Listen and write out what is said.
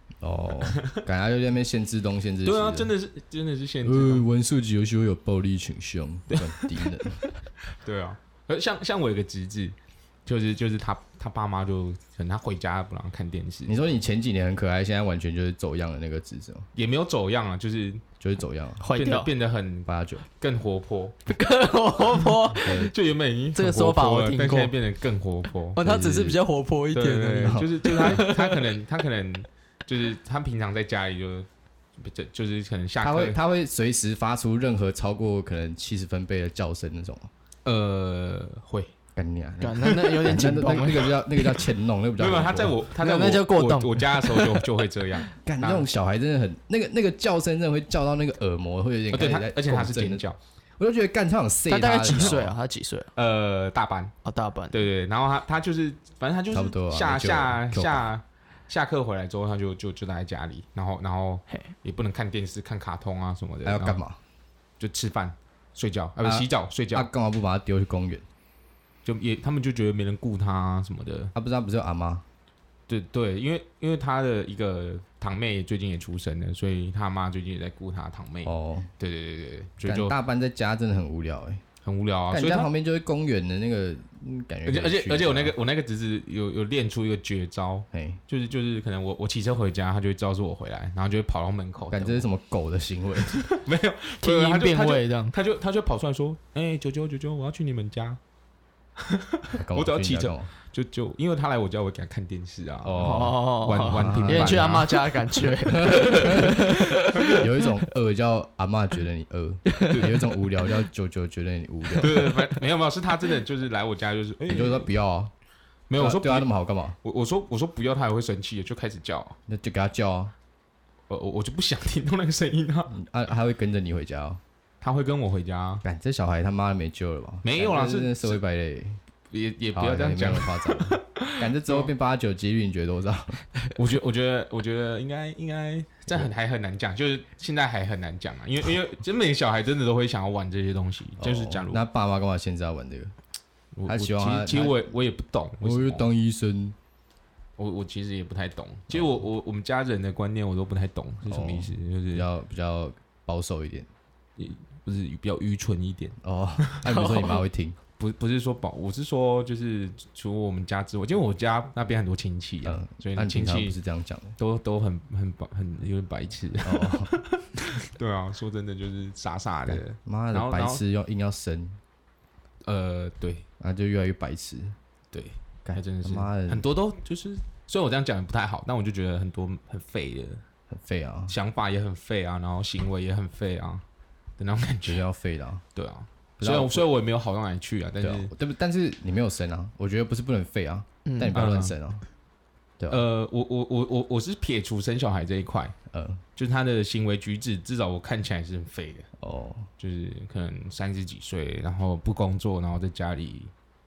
哦，感觉就在那边限制东限制西。对啊，真的。的是真的是限制呃，嗯啊。玩射击游戏会有暴力倾向，很低能。对啊，呃，像像我有个侄子，就是就是他他爸妈就可能他回家不让他看电嗯视， 你说你前几年很可爱，现在完全就是走样的那个姿势哦，也没有走样啊，就是就是走样啊，坏变得掉，变得很八九。更活泼，更活泼就原本已经很这个说法活泼我了听但现在过变得更活泼。哦，他只是比较活泼一对点而对已。对，就是就是他 他可能他可能就是他平常在家里就就就是可能下他课会他会随时发出任何超过可能七十分贝的叫声那种，呃会干你啊！感那那那有点那紧那绷那，个叫那个叫潜弄，那个比较没有没有恐他怖在我他没在有我那就过我动我家的时候就就会这样，干那种小孩真的很那个那个叫声真的会叫到那个耳膜会有点 哦对开他始在而且他是共振尖那种，叫，我就觉得干他想塞他大概几你知道岁吗啊？他几岁啊？呃大班哦，大班。对对，对然后他他就是反正他就差不多是啊那下就下就下下课回来之后他就就就待在家里，然后然后嘿也不能看电视看卡通啊什么的，还要然后干嘛？就吃饭睡觉啊不啊洗澡睡他觉，干嘛不把他丢去公园？就也他们就觉得没人顾他啊什么的。他不知道不是有阿妈？对对，因为因为他的一个堂妹最近也出生了，所以他妈最近也在顾他堂妹。哦，对对对对，哎所以感就大班在家真的很无聊哎、很无聊啊。感所觉在以他旁边就是公园的那个嗯感觉而且可而以去一下，且而且我那个我那个侄子有有练出一个绝招，哎，就是就是可能我我骑车回家，他就会知道是我回来，然后就会跑到门口等感哦我。觉这是什么狗的行为？ 没有听音变，没有位这样，他就他就他就他就跑出来说：“哎、九九九九，我要去你们家。干嘛我只要去你家骑车干嘛就”就因为他来我家，我给他看电视啊，哦哦玩玩有平板、啊，点去阿妈家的感觉， 有一种饿叫阿嬷觉得你饿，有一种无聊叫九九觉得你无 聊。 对对，对反没有没有，是他真的就是来我家就是，哎、你就说不要啊，没有，我说不对要他那么好干嘛？我我说我说不要，他也会生气，就开始叫啊。呃那就给他叫啊，我我我就不想听到那个声音啊。啊，他会跟着你回家哦。他会跟我回家啊，干，这小孩他妈的没救了吧？没有啦干这是真的社会败类。也也好不要这样哦也没有讲那。啊么夸 张。感觉之后变八九几率，你觉得多少？我觉得我觉得我觉得应该应该这很还很难讲，就是现在还很难讲啊，因为因为真每个小孩真的都会想要玩这些东西， 就是假哦如那爸妈干嘛现在要玩这个？我他我希其望他实其实他我也我也不懂为什我么，就当医生，我我其实也不太懂，其实哦我我我们家人的观念我都不太懂是什么意思，就比是较比较保守一点。也不是比较愚蠢一点， 哦，那你不是说你妈会听？不不是说保，我是说就是除了我们家之外，因为我家那边很多亲戚啊嗯，所以那你亲平常不戚是这样讲的都都很很白很有点白痴。哦。 对啊，说真的就是傻傻的，妈然后的，白痴要硬要生，呃，对然后就越来越白痴。对，干还真的是他妈的很多都就是，虽然我这样讲也不太好，但我就觉得很多很废的很废啊，想法也很废啊，然后行为也很废啊的那种感绝对觉。要废的啊。对啊，不知虽道然虽然我也没有好到哪里去啊，但对是啊，对不？但是你没有生啊，我觉得不是不能废啊，嗯但你不要乱生啊。对啊，呃，我我我我我是撇除生小孩这一块，呃，就是他的行为举止，至少我看起来是很废的。哦，就是可能三十几岁，然后不工作，然后在家里